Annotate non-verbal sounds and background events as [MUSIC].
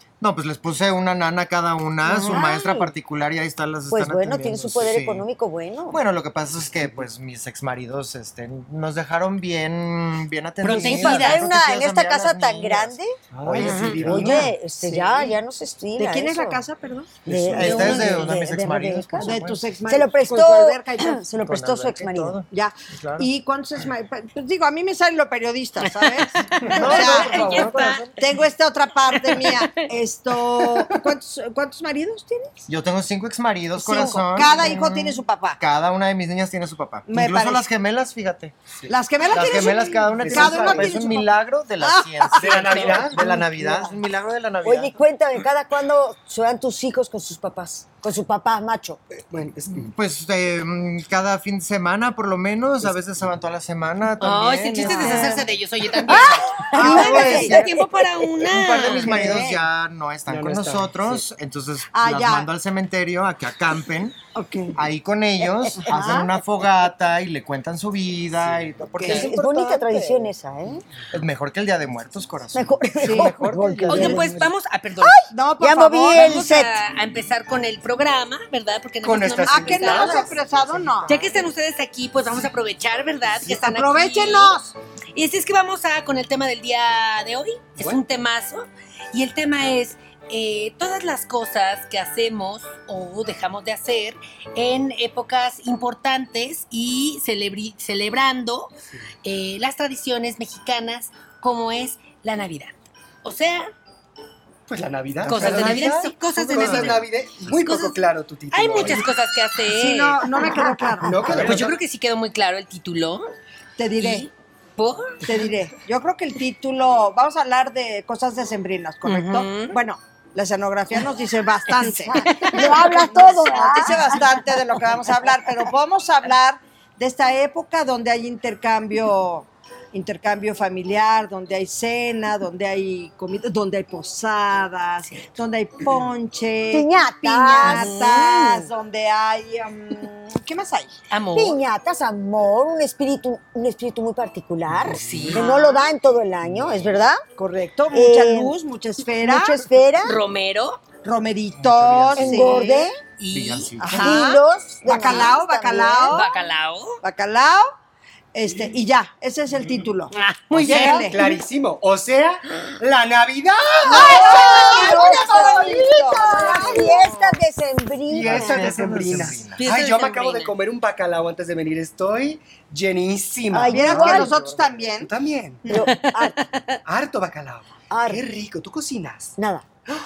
No, pues les puse una nana a cada una, su Ay. maestra particular y ahí están las Pues están bueno, tiene atendiendo, su poder sí. económico bueno. Pues, Bueno, lo que pasa es que pues mis exmaridos este nos dejaron bien bien atendidos. Sí, Protegidas. Protegidas. para traer Bien una, en protegidas esta también casa las tan niñas. grande. Oye, sí, divina. Oye, este, Sí. ya, ya no se estila ¿De quién es la eso. casa, perdón? De, Esta es de de- uno de mis de exmaridos, Rebeca. por De supuesto. tus ex Se lo prestó, [CLEARS THROAT] se lo Con prestó su alberca y ex marido. todo. Ya. Claro. ¿Y cuántos es Pues digo, a mí me salen los periodistas, [LAUGHS] ¿sabes? No, O sea, no, por favor, corazón. tengo esta otra parte mía. Esto, ¿cuántos, cuántos maridos tienes? Yo tengo cinco exmaridos, Cinco. corazón. Cada hijo Mm, tiene su papá. Cada una de mis niñas tiene su papá. Me Incluso parece. las gemelas, fíjate. Las gemelas Las tienen su- gemelas, cada una tiene cada su una papá. Es tiene un su papá. Ah. milagro de la ciencia. ¿De la Navidad? De la Navidad. Es un milagro de la Navidad. Oye, cuéntame, ¿cada cuándo se dan tus hijos con sus papás? Con su papá macho. Bueno, es- Pues eh, mm, cada fin de semana, por lo menos, a Pues veces se van toda la semana. Ay, También, si chistes este. deshacerse de ellos, oye, también. [LAUGHS] Ah, Y bueno, pues, necesita tiempo para una. Un par de mis maridos ya no están Ya con no están, nosotros, entonces Ah, las ya. mando al cementerio a que acampen. Ok. Ahí con [LAUGHS] ellos hacen una fogata y le cuentan su vida. y- porque Es, es, es importante. bonita tradición esa, ¿eh? Es mejor que el Día de Muertos, corazón. Mejor, mejor. porque- Oigan, pues vamos a, perdón. No, por Ya favor. moví el vamos set. a, a empezar con el programa, ¿verdad? Porque nada Con más nuestras vamos a ¿A qué no empezar. hemos expresado? No. Ya que están ustedes aquí, pues vamos a aprovechar, ¿verdad? que están aquí. Aprovechenos. Y así es que vamos a con el tema del día de hoy. Es Bueno. un temazo. Y el tema es eh, todas las cosas que hacemos o dejamos de hacer en épocas importantes y celebri- celebrando eh, las tradiciones mexicanas como es la Navidad. O sea, pues la Navidad. Cosas La de Navidad, sí, cosas de Cosas Navidad. Navidad. Muy poco Cosas- claro tu título. hay hoy. muchas cosas que hacer. Sí, no, no me quedó claro. No, claro. Pues yo creo que sí quedó muy claro el título. Te Y, diré, ¿por? te diré. Yo creo que el título, vamos a hablar de cosas decembrinas, ¿correcto? Ujú. Bueno, la escenografía nos dice bastante. Lo habla todo, Nos dice ¿verdad? bastante de lo que vamos a hablar, pero vamos a hablar de esta época donde hay intercambio intercambio familiar, donde hay cena, donde hay comida, donde hay posadas, donde hay ponche, Piñatas. piñatas, donde hay um, ¿qué más hay? Amor. Piñatas, amor, un espíritu, un espíritu muy particular. Sí. Que no lo da en todo el año, ¿es verdad? Correcto, mucha Eh, luz, mucha esfera. Mucha esfera. Romero. romeritos, sí. engorde, Y Villancicos. Ajá. hilos, de Bacalao, maíz también. Oh. bacalao. bacalao. bacalao, este, y ya, ese es el título. Ah, Muy bien, Lléguenle. clarísimo. O sea, la Navidad. Son las fiestas Y decembrinas. esa decembrina. Fiesta Ay, yo me acabo decembrina. de comer un bacalao antes de venir. Estoy llenísima. Ay, Vieras que Igual. nosotros Tú también. también. Pero, ah, Harto bacalao. Harto. Qué rico. ¿Tú cocinas? nada,